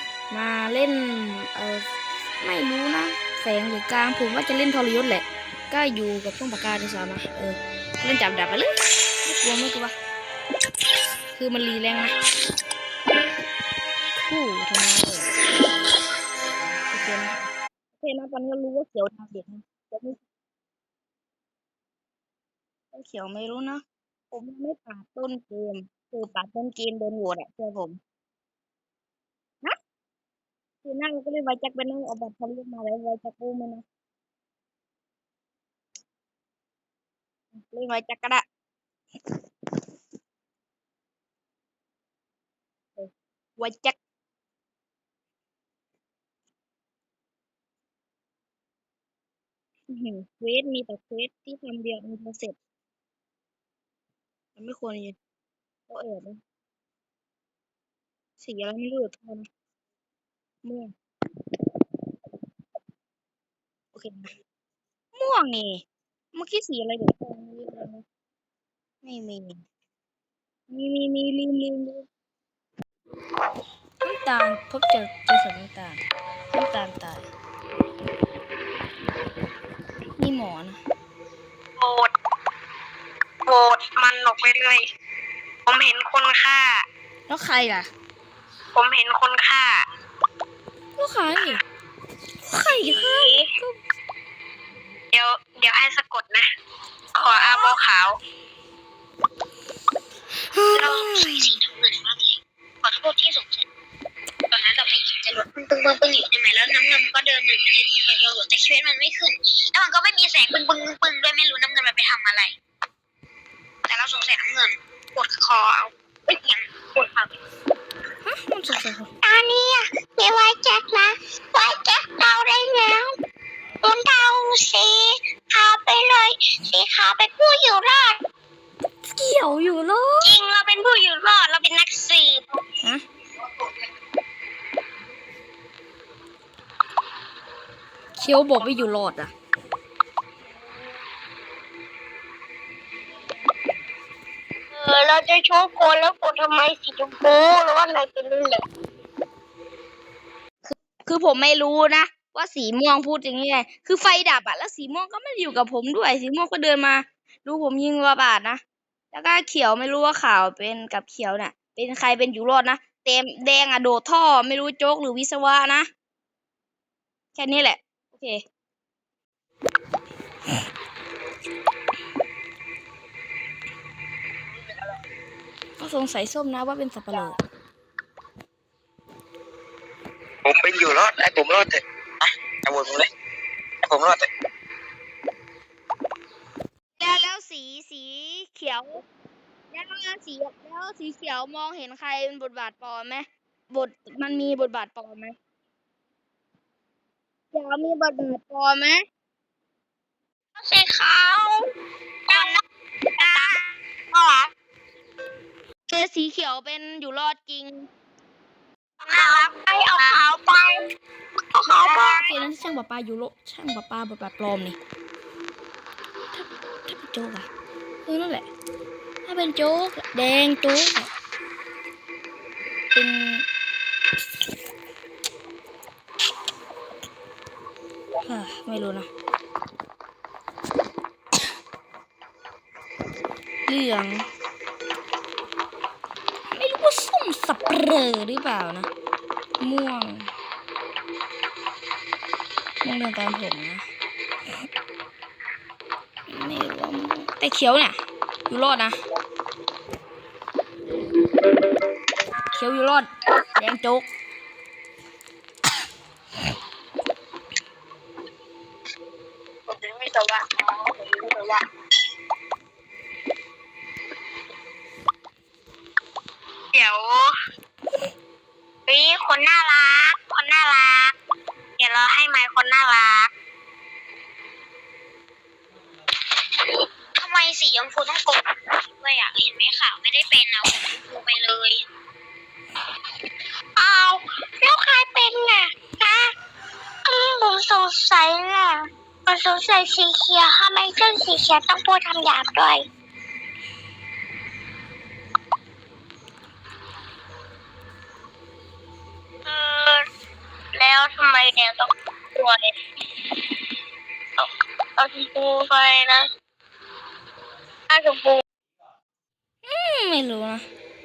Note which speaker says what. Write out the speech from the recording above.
Speaker 1: มาเล่นเออไม่รู้นะแฝงหรือกลางผมว่าจะเล่นทรยศแหละ ก็อยู่กับช่องปากกาดีสามาเออเล่นจับดับไปเลยไม่กลัวไม่กลัวคือมันรีแรงนะคู่ทำไมโอเคนะโอเคนะตอนนี้รู้ว่าเขียวทางเด็กนะเขียวไม่รู้นะ ผมยังไม่ปาดต้นเกม คือปาต้นเกมโดนโหวตอะเชื่อผมฮะคือนั่งก็เลยไว้จักไปนั่งเอาบัตรทะลุมาแล้วไว้จักกู้ไหมนะเล่นไว้จักก็ได้ไว้จักเควสมีแต่เควสที่ทำเดียวมันจะเสร็จ มันไม่ควรยืนโอาแอบนะสีอะไรไม่รู้ทอนม่วงโอเคม่วงนี่เมื่อกี้สีอะไรเดี๋ยวทองมีอะไรนะไม่มีมีมีมีลืมลืมลืมน้ำตาลพบเจอเจอสน้ำตาลน้ำตาลตายนี่หมอนะ
Speaker 2: โหวตโหวต มันออกไปเลย ผมเห็นคนฆ่า
Speaker 1: แล้วใครล่ะ
Speaker 2: ผมเห็นคนฆ่า
Speaker 1: แล้วใครใครใคร
Speaker 2: เดี๋ยว เดี๋ยวให้สะกดนะ ขออาโบขาวเราสงสัยสีน้ำเงินมากเลยขอโทษที่สงสัยตอนนั้นเราไปหยิบจรวดปึ้งปึ้งปึ้งปึ้งอยู่ใช่ไหมแล้วน้ำเงินมันก็เดินมาอยู่ในนี้จรวดแต่ชีวิตมันไม่ขึ้น แล้วมันก็ไม่มีแสงปึ้งปึ้งปึ้งปึ้งด้วยไม่รู้น้ำเงินมันไปทำอะไรแต่เรา สงสัยน้ำเงินปวดคอเอาเอ้ยยังปวดขา
Speaker 1: ฮะมันสงสัยใคร
Speaker 2: ตอนนี้อะมีไว้แจ็คนะไว้แจ็คเราได้แล้วคุณเทาสีขาวไปเลยสีขาวเป็นผู้อยู่รอด
Speaker 1: เกี่ยวอยู่เหรอ
Speaker 2: จริงเราเป็นผู้อยู่รอดเราเป็นนักสืบ
Speaker 1: ฮะเคียวบอกไม่อยู่รอดอะ
Speaker 2: จะชว์โคนแล้วกดทำไมสีชมพูหรือว่าอะไรเป็นเรื่อง
Speaker 1: คือผมไม่รู้นะ ว่าสีม่วงพูดอย่างนี้ไงคือไฟดับอะแล้วสีม่วงก็ไม่อยู่กับผมด้วย สีม่วงก็เดินมา ดูผมยิงระบาดนะแล้วก็เขียวไม่รู้ว่าขาวเป็นกับเขียวน่ะเป็นใครเป็นอยู่รอดนะเต็มแดงอะโดดท่อไม่รู้โจ๊กหรือวิศวะนะ แค่นี้แหละ โอเค ก็สงสัยส้มนะว่าเป็นสับปะเลอ
Speaker 3: ผมเป็นอยู่รอดไอ้ผมรอดเถอะนะเอาวนผมเลยไอ้ผมรอดเถอะ
Speaker 1: แล้วแล้วสีสีเขียวแล้วแล้วสีแล้วสีเขียวมองเห็นใครเป็นบทบาทปลอมไหมบทมันมีบทบาทปลอมไหมเขียวมีบทบาทปลอมไหม
Speaker 2: สีขาวคนน่าตาอ๋อ
Speaker 1: เจอ สีเขียวเป็นอยู่รอดจริง
Speaker 2: น่ารักไปเอาขาวไปเอาขาวไป
Speaker 1: โอเคแล้วที่ช่างปะปาอยู่โลช่างปะปาบทบาทปลอมนี่ถ้าถ้าเป็นโจ๊กอะเออนั่นแหละ ถ้าเป็นโจ๊กอะแดงโจ๊กอะเป็นเฮ้อไม่รู้นะเหลือง ไม่รู้ว่าส้มสับ เรอหรือเปล่านะ ม่วง ม่วงเดินตามผมนะไม่รู้ว่าแต่เขียวเนี่ยอยู่รอดนะ เขียวอยู่รอด แดงโจ๊ก
Speaker 2: ผมเป็นวิศวะผมเป็นวิศวะเดี๋ยว เฮ้ยคนน่ารัก คนน่ารัก เดี๋ยวเราให้ไมค์คนน่ารักทำไมสีชมพูต้องกงด้วยอะเห็นไหมขาวไม่ได้เป็นเอาสีชมพูไปเลยอ้าวแล้วใครเป็นน่ะฮะอืมผมสงสัยน่ะมันสงสัยสีเขียวทำไมเส้นสีเขียวต้องพูดคำหยาบด้วย แดงต้องรวยเอาเอาชมพูไปนะถ้าชมพู
Speaker 1: อืมไม่รู้นะ